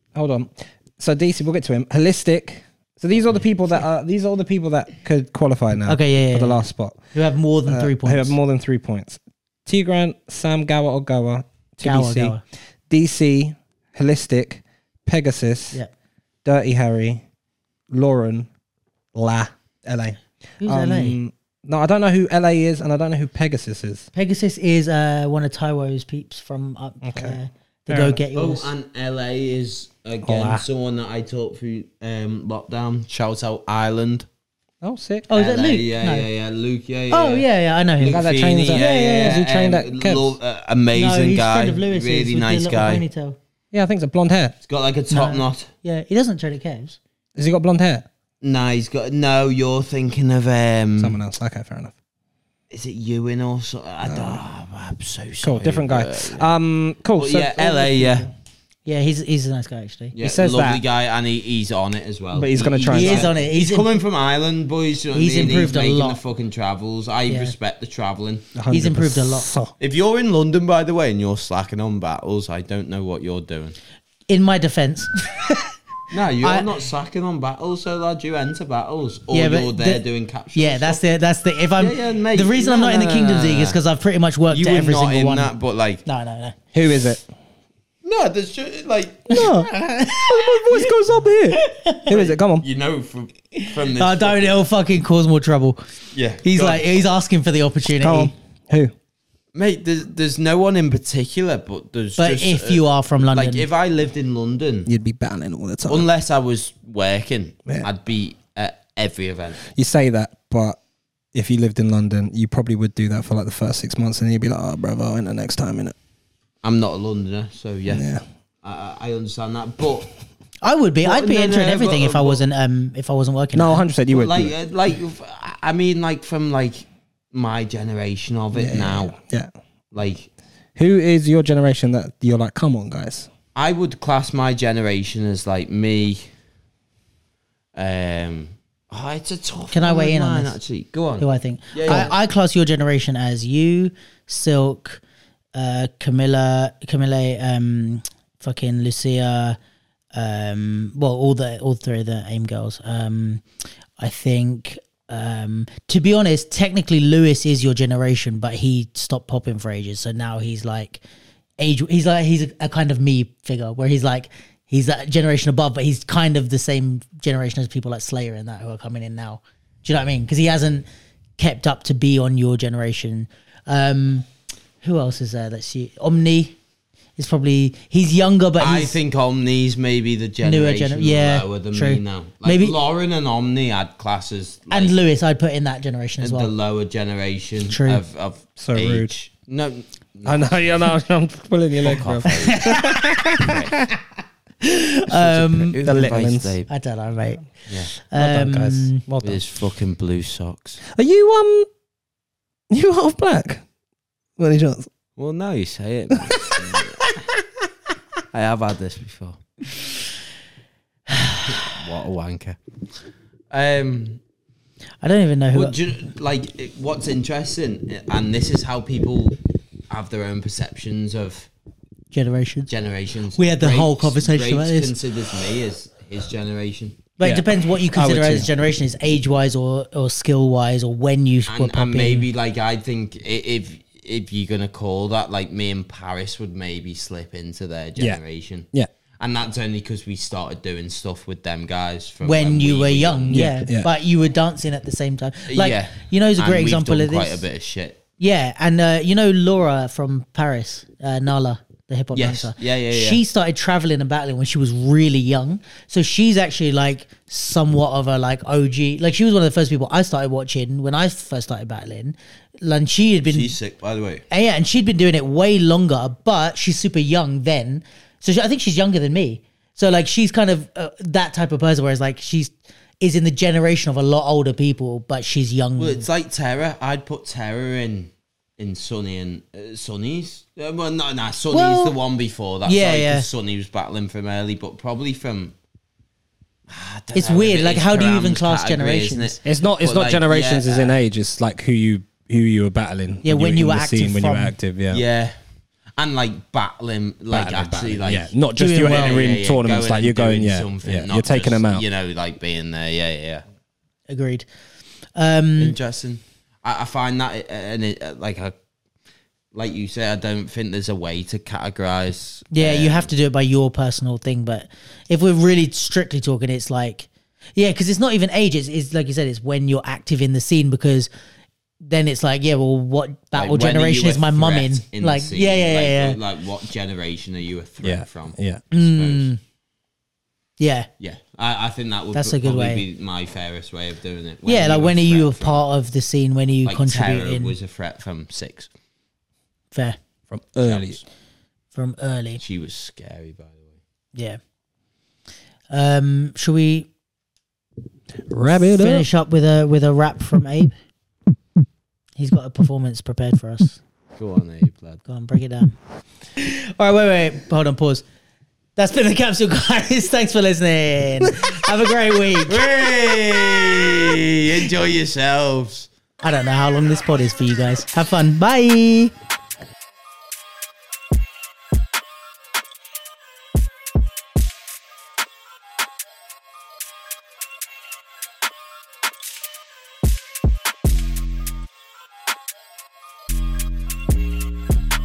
Hold on. So DC, we'll get to him. Holistic. So these are the people that are these are the people that could qualify now. Okay, yeah, yeah, for the yeah. last spot. Who have more than Uh, three Who points? have more than three points. Tigran, Sam Gawa or Gawa, Gawa, TBC, Gawa. DC, Holistic, Pegasus, Yeah. Dirty Harry, Lauren, La, LA. Who's Um, LA? No, I don't know who LA is, and I don't know who Pegasus is. Pegasus is uh, one of Taiwo's peeps from up there. The Fair Go enough. Get Yours. oh and la is again Hola. someone that i talked through um lockdown shout out ireland Oh, sick. oh, is that LA, Luke? yeah No. yeah yeah luke yeah, yeah Oh yeah, yeah, I know him. Luke guy that Feeney, trains yeah, at- yeah, yeah, yeah, yeah, he trained um, at Kev's. lo- uh, no, amazing he's guy, friend of Lewis's really with nice the little guy. He's Ponytail. Yeah, I think it's a blonde hair. got like a top No. knot. Yeah, he doesn't train at Kev's. Has he got blonde hair? Nah, he's got no. You're thinking of um, Someone else. Okay, fair enough. is it Ewan or something? I don't know. I'm so sorry. Cool, different guy. Um, cool. But so yeah, LA, yeah. Yeah, he's he's a nice guy actually. yeah. says lovely that. guy, and he, he's on it as well. But he's gonna try He and is on it. He's, He's in- coming from Ireland, boys. You know what I He's mean? improved a making lot. the fucking travels. I Yeah. respect the traveling. he's improved a lot. If you're in London, by the way, and you're slacking on battles, I don't know what you're doing. In my defense, No, you're I- not slacking on battles, so lad. You enter battles, or Yeah, but you're there the- doing capture. yeah, that's the that's the if I'm Yeah, yeah, mate. the reason I'm No, not in no, the no, Kingdom no, League no. is because I've pretty much worked you to were every not single in one. that, but like, No, no, no. Who is it? no, there's just, like My voice goes up here. Who is it? Come on. you know from from this. No, Oh, don't. It'll fucking cause more trouble. Yeah, He's go on. like, he's asking for the opportunity. Come on. Who? mate. There's there's no one in particular, but there's But just, if uh, you are from London, like if I lived in London, You'd be battling all the time. unless I was working, Yeah. I'd be at every event. you say that, but if you lived in London, you probably would do that for like the first six months, and you'd be like, "Oh, brother, I'll enter next time." In it, I'm not a Londoner, so yeah, yeah. I, I- I understand that. But I would be. I'd be no, no, entering but- everything if I but- wasn't um if I wasn't working. No, hundred percent, you would. like you would. uh, like f- I mean, like from like my generation of it now, yeah. like Who is your generation that you're like? Come on, guys. I would class my generation as like me. Um, oh, it's a tough. Can I one weigh with in on mine, this? Actually, go on. Who I think Yeah, yeah. I, I class your generation as you, Silk, uh, Camilla, Camille, um, fucking Lucia, um, well, all the all three of the AIM girls. Um, I think. Um, to be honest, technically Lewis is your generation, but he stopped popping for ages. So now he's like age. He's like he's a, a kind of me figure where he's like he's that generation above, but he's kind of the same generation as people like Slayer and that who are coming in now. Do you know what I mean? Because he hasn't kept up to be on your generation. Um, who else is there? That's you. Omni is probably he's younger, but I he's, think Omni's maybe the Newer generation gener- yeah, lower than true. me now. Like Maybe- Lauren and Omni had classes like, and Lewis I'd put in that generation as the well. lower generation True. of of So age. No, I know. You know. I'm pulling your leg, bro. um, the Litmans. I don't know, mate. Yeah. Well done, guys. Um, Well with done. his fucking blue socks. Are you um? You half black? Well, any chance? Well, now you say it. man. I have had this before. what a wanker. Um, I don't even know who. Well, do you, like it- what's interesting, and this is how people have their own perceptions of generation. generations. We had the whole conversation Rates about this. Considers me as his generation, But Yeah. it depends what I you would consider as too. generation is age wise or, or skill wise or when you were and, popping. and maybe like I think i- if if you're gonna call that, like me and Paris would maybe slip into their generation. Yeah. And that's only because we started doing stuff with them guys from when, you we were young, yeah, yeah. But you were dancing at the same time. Like yeah, you know, is a And great we've example done of this. Quite a bit of shit. Yeah, and uh, you know Laura from Paris, uh, Nala, the hip hop Yes. dancer. Yeah, yeah, yeah. She started traveling and battling when she was really young, so she's actually like somewhat of a like OG. Like she was one of the first people I started watching when I first started battling. And she had been sick, by the way. and yeah, and she'd been doing it way longer, but she's super young then. So she, I think she's younger than me. So like she's kind of uh, that type of person, whereas like she's is in the generation of a lot older people, but she's young. Well, it's like Terror. I'd put Terror in in Sonny and uh, Sonny's. Uh, well, no, no, Sonny's Well- the one before that. Yeah, like, yeah. Sonny was battling from early, but probably from. I don't It's know if weird, it like, is how do you Karam's even class category, isn't generations? it? It's not. It's But not like, generations yeah, as in age. It's like who you who you were battling. Yeah, when you in were the active scene, when you were from- active. Yeah, Yeah, and like battling, like Battling, actually, battling, like yeah. Not just doing you well, entering yeah, yeah, tournaments. going like and you're going. doing Yeah, something, yeah. not You're taking just, them out. You know, like being there. Yeah, yeah. yeah. Agreed. Mm. Um, Interesting. I, I find that, uh, and it, uh, like I, like you say, I don't think there's a way to categorize. yeah, you Um, have to do it by your personal thing. But if we're really strictly talking, it's like, yeah, because it's not even age. It's, it's like you said, it's when you're active in the scene because then it's like, yeah, well, what like, battle when are generation you a is my mum threat in? the Like, scene? yeah, yeah, yeah, Like, like, what generation are you a threat Yeah, from? I yeah. suppose. yeah. Yeah, I, I think that would Mm. That's pro- a good probably way. be my fairest way of doing it. yeah, like when are you a threat part of the scene? When are you from- Like Terror contributing? was a threat from six. Fair From early. from early. She was scary, by the way. Yeah. Um, should we Wrap it up. finish up with a with a rap from Abe? He's got a performance prepared for us. Go on, Abe, lad. Go on, break it down. All right, wait, wait, hold on, pause. That's been the capsule, guys. Thanks for listening. Have a great week. Hey, enjoy yourselves. I don't know how long this pod is for you guys. Have fun. Bye.